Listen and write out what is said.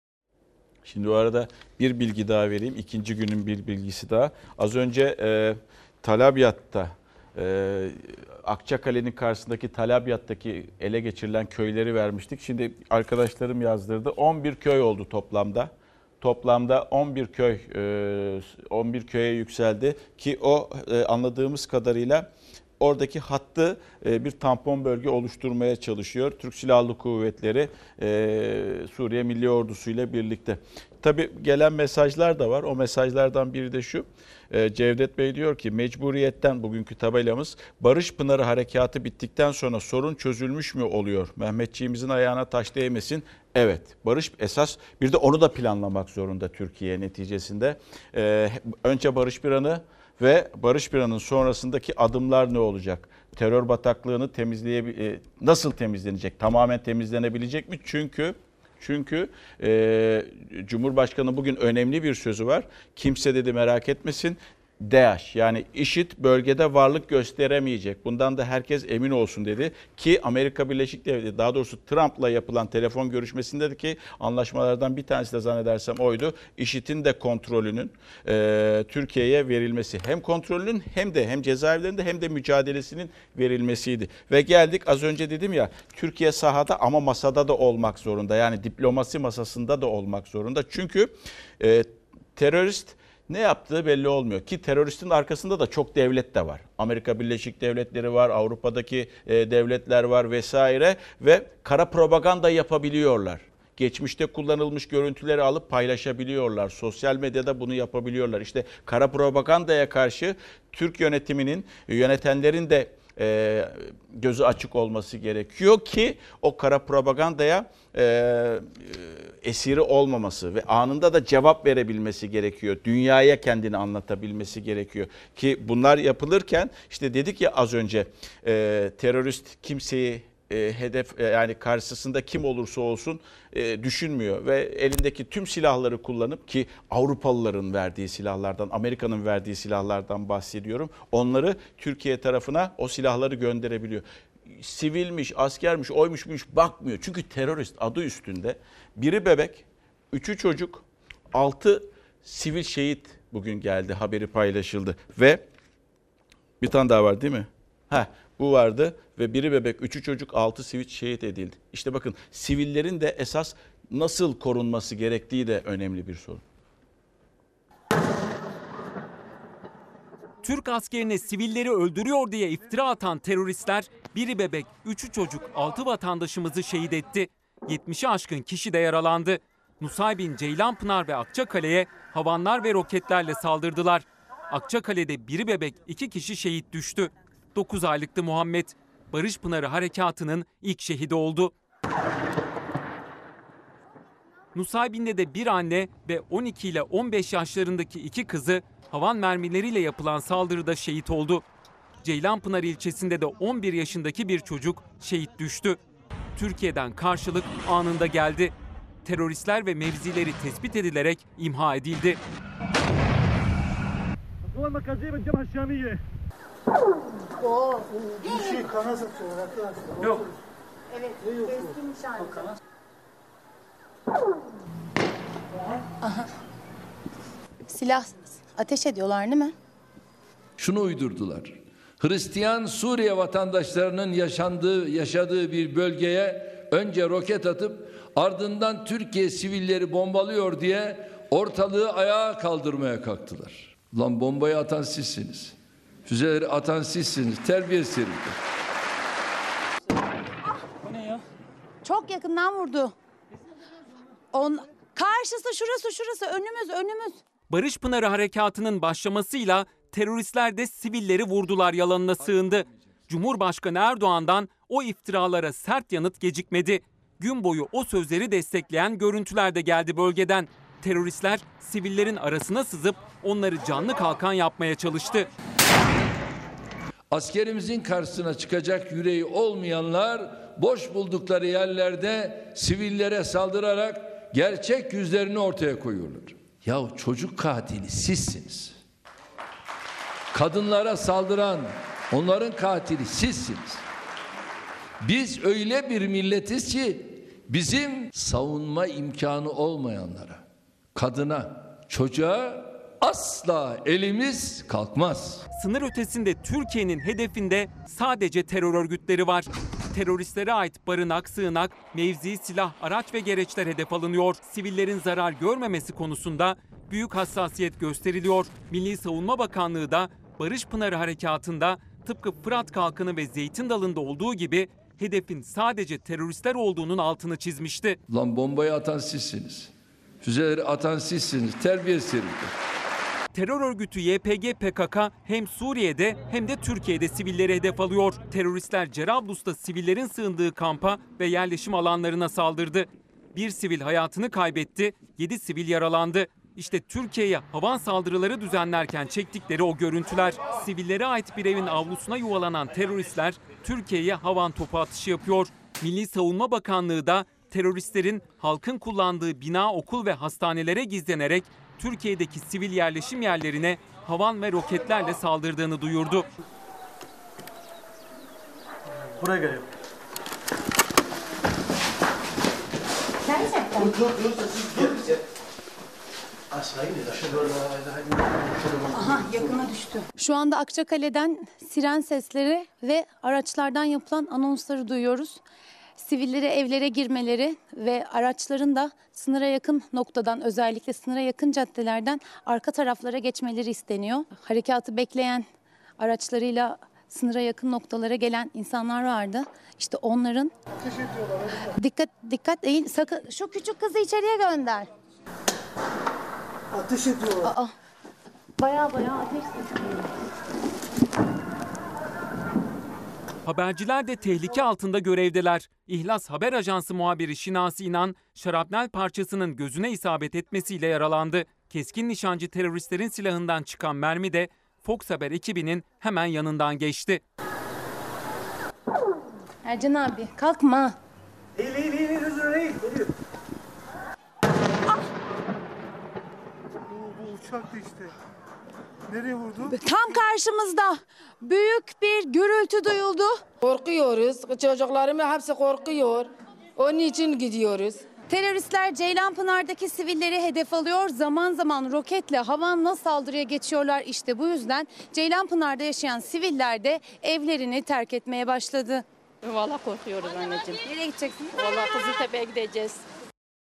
Şimdi o arada bir bilgi daha vereyim. İkinci günün bir bilgisi daha. Az önce e, Talabiyat'ta e, Akçakale'nin karşısındaki Talabiyat'taki ele geçirilen köyleri vermiştik. Şimdi arkadaşlarım yazdırdı. 11 köy oldu toplamda. Toplamda 11 köy e, 11 köye yükseldi ki o e, anladığımız kadarıyla oradaki hattı e, bir tampon bölge oluşturmaya çalışıyor. Türk Silahlı Kuvvetleri e, Suriye Milli Ordusu ile birlikte. Tabi gelen mesajlar da var. O mesajlardan biri de şu. E, Cevdet Bey diyor ki mecburiyetten bugünkü tabelamız Barış Pınarı Harekatı bittikten sonra sorun çözülmüş mü oluyor? Mehmetçiğimizin ayağına taş değmesin. Evet barış esas bir de onu da planlamak zorunda Türkiye neticesinde. E, önce barış planı ve barış planının sonrasındaki adımlar ne olacak? Terör bataklığını temizleye e, nasıl temizlenecek? Tamamen temizlenebilecek mi? Çünkü çünkü e, Cumhurbaşkanı bugün önemli bir sözü var. Kimse dedi merak etmesin. DAEŞ yani IŞİD bölgede varlık gösteremeyecek. Bundan da herkes emin olsun dedi. Ki Amerika Birleşik Devletleri daha doğrusu Trump'la yapılan telefon görüşmesinde de ki anlaşmalardan bir tanesi de zannedersem oydu. IŞİD'in de kontrolünün e, Türkiye'ye verilmesi. Hem kontrolünün hem de hem cezaevlerinde hem de mücadelesinin verilmesiydi. Ve geldik az önce dedim ya Türkiye sahada ama masada da olmak zorunda. Yani diplomasi masasında da olmak zorunda. Çünkü e, terörist ne yaptığı belli olmuyor ki teröristin arkasında da çok devlet de var. Amerika Birleşik Devletleri var, Avrupa'daki e, devletler var vesaire ve kara propaganda yapabiliyorlar. geçmişte kullanılmış görüntüleri alıp paylaşabiliyorlar. Sosyal medyada bunu yapabiliyorlar. İşte kara propagandaya karşı Türk yönetiminin, yönetenlerin de e, gözü açık olması gerekiyor ki o kara propagandaya e, e, esiri olmaması ve anında da cevap verebilmesi gerekiyor. Dünyaya kendini anlatabilmesi gerekiyor ki bunlar yapılırken işte dedik ya az önce e, terörist kimseyi e, hedef e, yani karşısında kim olursa olsun e, düşünmüyor ve elindeki tüm silahları kullanıp ki Avrupalıların verdiği silahlardan, Amerika'nın verdiği silahlardan bahsediyorum. Onları Türkiye tarafına o silahları gönderebiliyor. Sivilmiş, askermiş, oymuş buymuş bakmıyor. Çünkü terörist adı üstünde. Biri bebek, üçü çocuk, altı sivil şehit bugün geldi haberi paylaşıldı ve bir tane daha var değil mi? Heh, bu vardı ve biri bebek, üçü çocuk, altı sivil şehit edildi. İşte bakın sivillerin de esas nasıl korunması gerektiği de önemli bir sorun. Türk askerine sivilleri öldürüyor diye iftira atan teröristler biri bebek, üçü çocuk, altı vatandaşımızı şehit etti. 70'i aşkın kişi de yaralandı. Nusaybin, Ceylanpınar ve Akçakale'ye havanlar ve roketlerle saldırdılar. Akçakale'de biri bebek, iki kişi şehit düştü. 9 aylıktı Muhammed. Barış Pınarı Harekatı'nın ilk şehidi oldu. Nusaybin'de de bir anne ve 12 ile 15 yaşlarındaki iki kızı havan mermileriyle yapılan saldırıda şehit oldu. Ceylanpınar ilçesinde de 11 yaşındaki bir çocuk şehit düştü. Türkiye'den karşılık anında geldi. Teröristler ve mevzileri tespit edilerek imha edildi. Bir şey kana satıyorlar arkadaşlar. Yok. Evet. Keskin nişancı. Silah ateş ediyorlar değil mi? Şunu uydurdular. Hristiyan Suriye vatandaşlarının yaşandığı, yaşadığı bir bölgeye önce roket atıp ardından Türkiye sivilleri bombalıyor diye ortalığı ayağa kaldırmaya kalktılar. Lan bombayı atan sizsiniz. Füzeleri atan sizsiniz. Terbiyesiz herifler. Çok yakından vurdu. On karşısı şurası şurası önümüz önümüz. Barış Pınarı Harekatı'nın başlamasıyla teröristler de sivilleri vurdular yalanına sığındı. Cumhurbaşkanı Erdoğan'dan o iftiralara sert yanıt gecikmedi. Gün boyu o sözleri destekleyen görüntüler de geldi bölgeden. Teröristler sivillerin arasına sızıp onları canlı kalkan yapmaya çalıştı. Askerimizin karşısına çıkacak yüreği olmayanlar boş buldukları yerlerde sivillere saldırarak gerçek yüzlerini ortaya koyuyorlar. Ya çocuk katili sizsiniz. Kadınlara saldıran onların katili sizsiniz. Biz öyle bir milletiz ki bizim savunma imkanı olmayanlara, kadına, çocuğa asla elimiz kalkmaz. Sınır ötesinde Türkiye'nin hedefinde sadece terör örgütleri var. Teröristlere ait barınak, sığınak, mevzi, silah, araç ve gereçler hedef alınıyor. Sivillerin zarar görmemesi konusunda büyük hassasiyet gösteriliyor. Milli Savunma Bakanlığı da Barış Pınarı Harekatı'nda tıpkı Fırat Kalkanı ve Zeytin Dalı'nda olduğu gibi hedefin sadece teröristler olduğunun altını çizmişti. Lan bombayı atan sizsiniz. Füzeleri atan sizsiniz. Terbiyesiz. Terör örgütü YPG PKK hem Suriye'de hem de Türkiye'de sivilleri hedef alıyor. Teröristler Cerablus'ta sivillerin sığındığı kampa ve yerleşim alanlarına saldırdı. Bir sivil hayatını kaybetti, 7 sivil yaralandı. İşte Türkiye'ye havan saldırıları düzenlerken çektikleri o görüntüler. Sivillere ait bir evin avlusuna yuvalanan teröristler Türkiye'ye havan topu atışı yapıyor. Milli Savunma Bakanlığı da teröristlerin halkın kullandığı bina, okul ve hastanelere gizlenerek Türkiye'deki sivil yerleşim yerlerine havan ve roketlerle saldırdığını duyurdu. Buraya geliyor. Aha yakına düştü. Şu anda Akçakale'den siren sesleri ve araçlardan yapılan anonsları duyuyoruz. Sivillere evlere girmeleri ve araçların da sınıra yakın noktadan özellikle sınıra yakın caddelerden arka taraflara geçmeleri isteniyor. Harekatı bekleyen araçlarıyla sınıra yakın noktalara gelen insanlar vardı. İşte onların dikkat dikkat değil sakın şu küçük kızı içeriye gönder. Ateş ediyorlar. Aa, baya baya ateş geliyor. Haberciler de tehlike altında görevdeler. İhlas Haber Ajansı muhabiri Şinasi İnan, şarapnel parçasının gözüne isabet etmesiyle yaralandı. Keskin nişancı teröristlerin silahından çıkan mermi de Fox Haber ekibinin hemen yanından geçti. Ercan abi kalkma. Eğil eğil eğil hızlı eğil. Bu, bu uçaktı işte. Nereye vurdu? Tam karşımızda büyük bir gürültü duyuldu. Korkuyoruz. Çocuklarım hepsi korkuyor. Onun için gidiyoruz. Teröristler Ceylanpınar'daki sivilleri hedef alıyor. Zaman zaman roketle havanla saldırıya geçiyorlar. İşte bu yüzden Ceylanpınar'da yaşayan siviller de evlerini terk etmeye başladı. Vallahi korkuyoruz anneciğim. Nereye gideceksiniz? Vallahi Kızıltepe'ye gideceğiz.